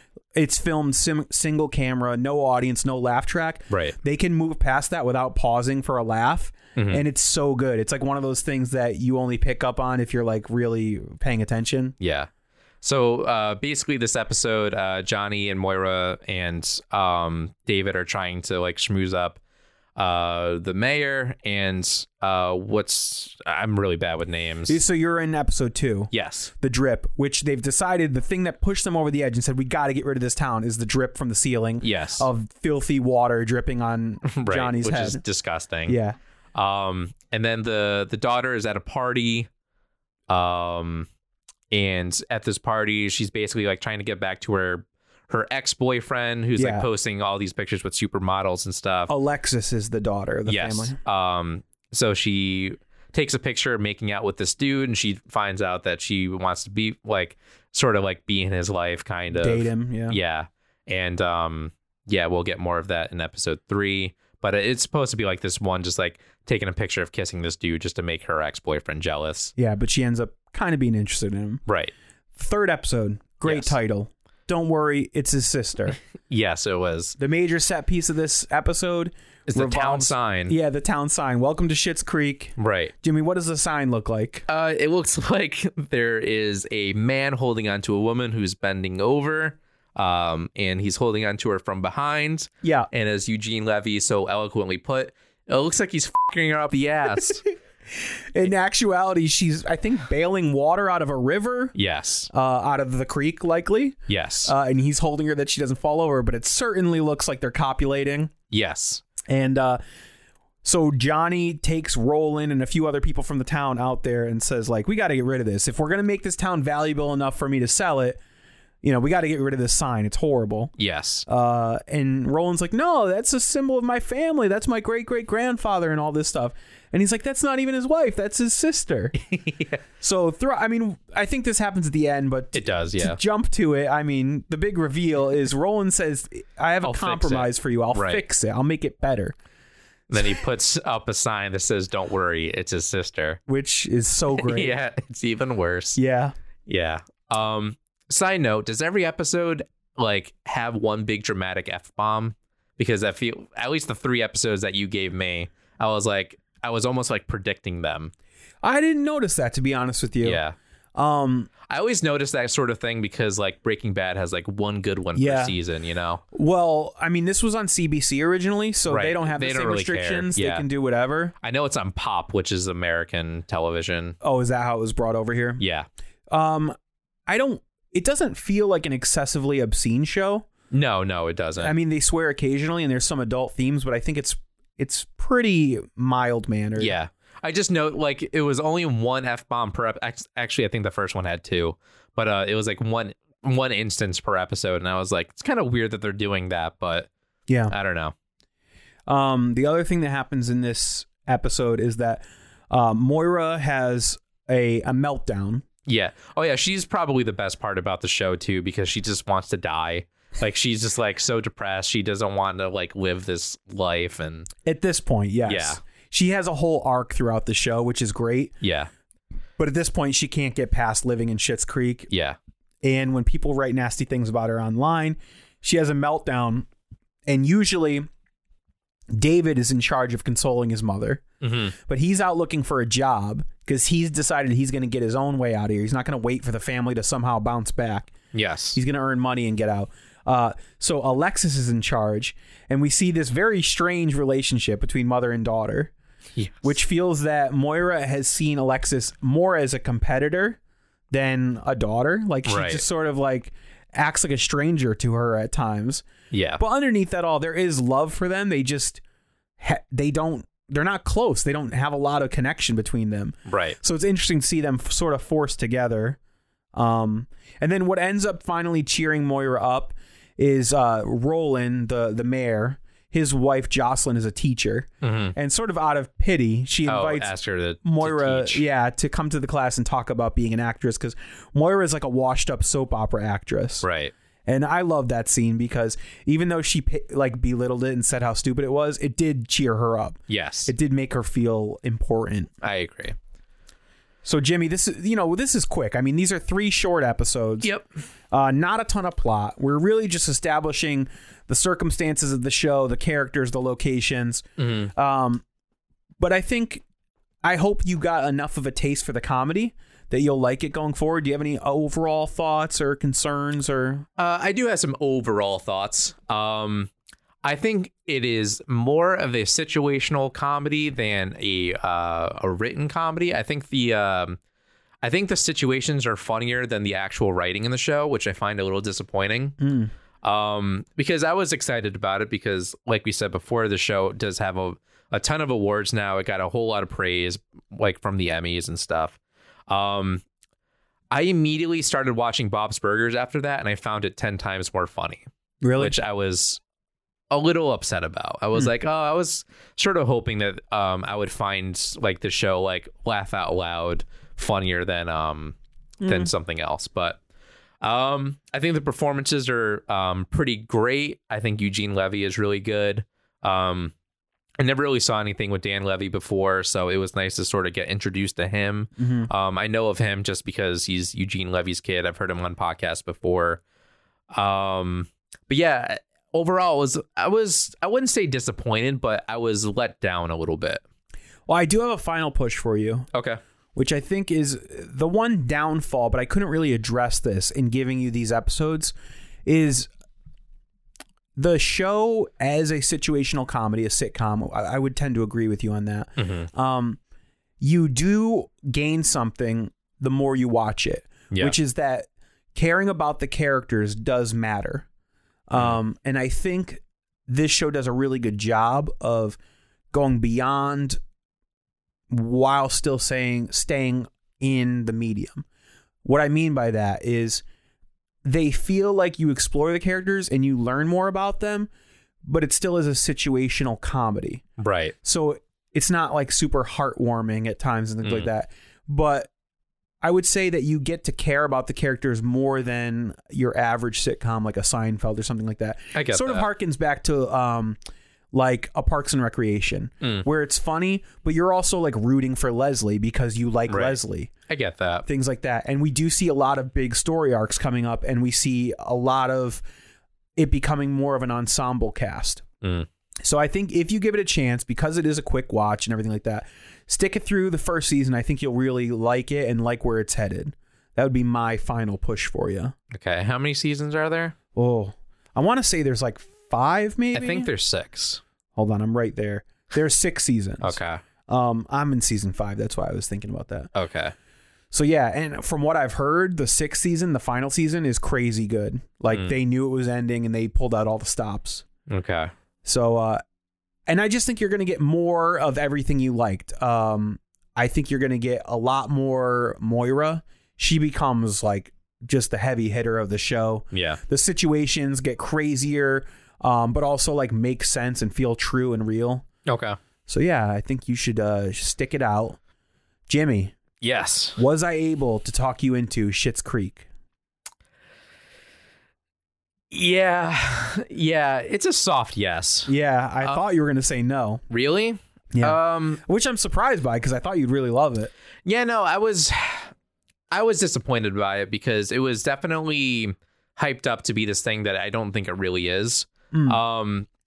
it's filmed sim- single camera no audience no laugh track Right. Mm-hmm. they can move past that without pausing for a laugh and it's so good. It's like one of those things that you only pick up on if you're like really paying attention. Yeah. So uh, basically, this episode, uh, Johnny and Moira and um, David are trying to like schmooze up uh, the mayor and uh, what's I'm really bad with names. So you're in episode two. yes. The drip, which they've decided the thing that pushed them over the edge and said we got to get rid of this town, is the drip from the ceiling. Yes. of filthy water dripping on Right, Johnny's which head. is disgusting. yeah, Um, and then the the daughter is at a party, um, and at this party, she's basically like trying to get back to her her ex boyfriend, who's Yeah. like posting all these pictures with supermodels and stuff. Alexis is the daughter of the yes. family. Um, so she takes a picture of making out with this dude, and she finds out that she wants to be like sort of like be in his life, kind of Date him. Yeah. yeah and um yeah we'll get more of that in episode three but it- it's supposed to be like this one just like taking a picture of kissing this dude just to make her ex-boyfriend jealous Yeah, but she ends up kind of being interested in him. right Third episode, great Yes. title. Don't worry, it's his sister. yes it was the major set piece of this episode it's the town revolves- sign Yeah, the town sign. Welcome to Shit's Creek. right Jimmy, what does the sign look like? uh it looks like there is a man holding onto a woman who's bending over um and he's holding onto her from behind Yeah. and as eugene levy so eloquently put it looks like he's f***ing her up the ass In actuality, she's I think bailing water out of a river, yes uh, out of the creek likely, yes uh, and he's holding her that she doesn't fall over. But it certainly looks like they're copulating. yes And uh, so Johnny takes Roland and a few other people from the town out there and says, like, we got to get rid of this. If we're going to make this town valuable enough for me to sell it, you know, we got to get rid of this sign. It's horrible. yes Uh, and Roland's like, no, that's a symbol of my family. That's my great great grandfather and all this stuff. And he's like, that's not even his wife. That's his sister. So, thro- I mean, I think this happens at the end, but it does to yeah jump to it, I mean, the big reveal is Roland says, I have a I'll fix it. compromise for you. I'll Right. fix it. I'll make it better. then he puts up a sign that says don't worry it's his sister which is so great. yeah it's even worse Yeah. yeah um side note does every episode like have one big dramatic f-bomb because i feel at least the three episodes that you gave me i was like i was almost like predicting them I didn't notice that to be honest with you. yeah Um i always notice that sort of thing because like breaking bad has like one good one Yeah. per season you know well, I mean this was on CBC originally, so Right. they don't have They the don't same really care. restrictions. Yeah. They can do whatever. i know it's on pop which is american television Oh, is that how it was brought over here? yeah Um I don't it doesn't feel like an excessively obscene show. no no it doesn't I mean they swear occasionally and there's some adult themes, but I think it's it's pretty mild mannered. Yeah. I just know like it was only one F bomb per ep- ac- actually I think the first one had two, but uh it was like one one instance per episode and I was like it's kind of weird that they're doing that, but Yeah. I don't know. Um, the other thing that happens in this episode is that uh, Moira has a, a meltdown. Yeah. Oh yeah, she's probably the best part about the show too because she just wants to die. Like she's just like so depressed. She doesn't want to like live this life and At this point, yes. Yeah. She has a whole arc throughout the show, which is great. yeah. But at this point, she can't get past living in Schitt's Creek. Yeah. And when people write nasty things about her online, she has a meltdown. And usually, David is in charge of consoling his mother. Mhm. But he's out looking for a job because he's decided he's going to get his own way out of here. He's not going to wait for the family to somehow bounce back. Yes. He's going to earn money and get out. Uh, so Alexis is in charge, and we see this very strange relationship between mother and daughter, Yes. which feels that Moira has seen Alexis more as a competitor than a daughter. Like she Right. just sort of like acts like a stranger to her at times. yeah. But underneath that all, there is love for them. They just ha- they don't they're not close. They don't have a lot of connection between them. right. So it's interesting to see them f- sort of forced together. Um, and then what ends up finally cheering Moira up is uh, Roland, the the mayor. His wife Jocelyn is a teacher, and sort of out of pity, she Mm-hmm. Oh, invites ask her to to Moira, teach. yeah, to come to the class and talk about being an actress because Moira is like a washed up soap opera actress, Right. and I love that scene because even though she pi- like belittled it and said how stupid it was, it did cheer her up. Yes. It did make her feel important. I agree. So Jimmy, this is you know this is quick. I mean, these are three short episodes. Yep. Uh, not a ton of plot. We're really just establishing the circumstances of the show, the characters, the locations. Um, But I think I hope you got enough of a taste for the comedy that you'll like it going forward. Do you have any overall thoughts or concerns or Uh, I do have some overall thoughts. Um, I think it is more of a situational comedy than a uh, a written comedy. I think the um, I think the situations are funnier than the actual writing in the show, which I find a little disappointing. Um, because I was excited about it because, like we said before, the show does have a a ton of awards now. It got a whole lot of praise, like from the Emmys and stuff. Um, I immediately started watching Bob's Burgers after that, and I found it ten times more funny, really? which I was a little upset about. I was like, oh, I was sort of hoping that um, I would find like the show like laugh out loud funnier than um than something else, but. Um, I think the performances are um pretty great. I think Eugene Levy is really good. Um, I never really saw anything with Dan Levy before, so it was nice to sort of get introduced to him. Um, I know of him just because he's Eugene Levy's kid. I've heard him on podcasts before. Um, but yeah, overall, I was I was I wouldn't say disappointed, but I was let down a little bit. Well, I do have a final push for you, Okay. which I think is the one downfall, but I couldn't really address this in giving you these episodes is the show as a situational comedy, a sitcom. I, I would tend to agree with you on that. Um, you do gain something the more you watch it, Yeah. which is that caring about the characters does matter. Um, and I think this show does a really good job of going beyond while still saying staying in the medium. What I mean by that is they feel like you explore the characters and you learn more about them, but it still is a situational comedy. Right. So it's not like super heartwarming at times and things Mm. like that. But I would say that you get to care about the characters more than your average sitcom, like a Seinfeld or something like that. I get sort of that. harkens back to um, like a Parks and Recreation, Mm. where it's funny, but you're also like rooting for Leslie because you like Right. Leslie I get that. things like that. And we do see a lot of big story arcs coming up, and we see a lot of it becoming more of an ensemble cast. Mm. So I think if you give it a chance, because it is a quick watch and everything like that, stick it through the first season. I think you'll really like it and like where it's headed. That would be my final push for you. Okay. How many seasons are there? Oh, I want to say there's like five, maybe. I think there's six. Hold on, I'm right there. There's six seasons. Okay. Um, I'm in season five. That's why I was thinking about that. Okay. So yeah, and from what I've heard, the sixth season, the final season, is crazy good. Like they knew it was ending and they pulled out all the stops. Okay. So, uh, and I just think you're gonna get more of everything you liked. Um, I think you're gonna get a lot more Moira. She becomes like just the heavy hitter of the show. Yeah. The situations get crazier, um, but also like make sense and feel true and real. Okay. So yeah, I think you should uh, stick it out, Jimmy. Yes. Was I able to talk you into Shits Creek? Yeah. Yeah. It's a soft yes. Yeah, I Uh, thought you were going to say no, Really? Yeah. Um. which I'm surprised by because I thought you'd really love it. Yeah, no, I was I was disappointed by it because it was definitely hyped up to be this thing that I don't think it really is. Um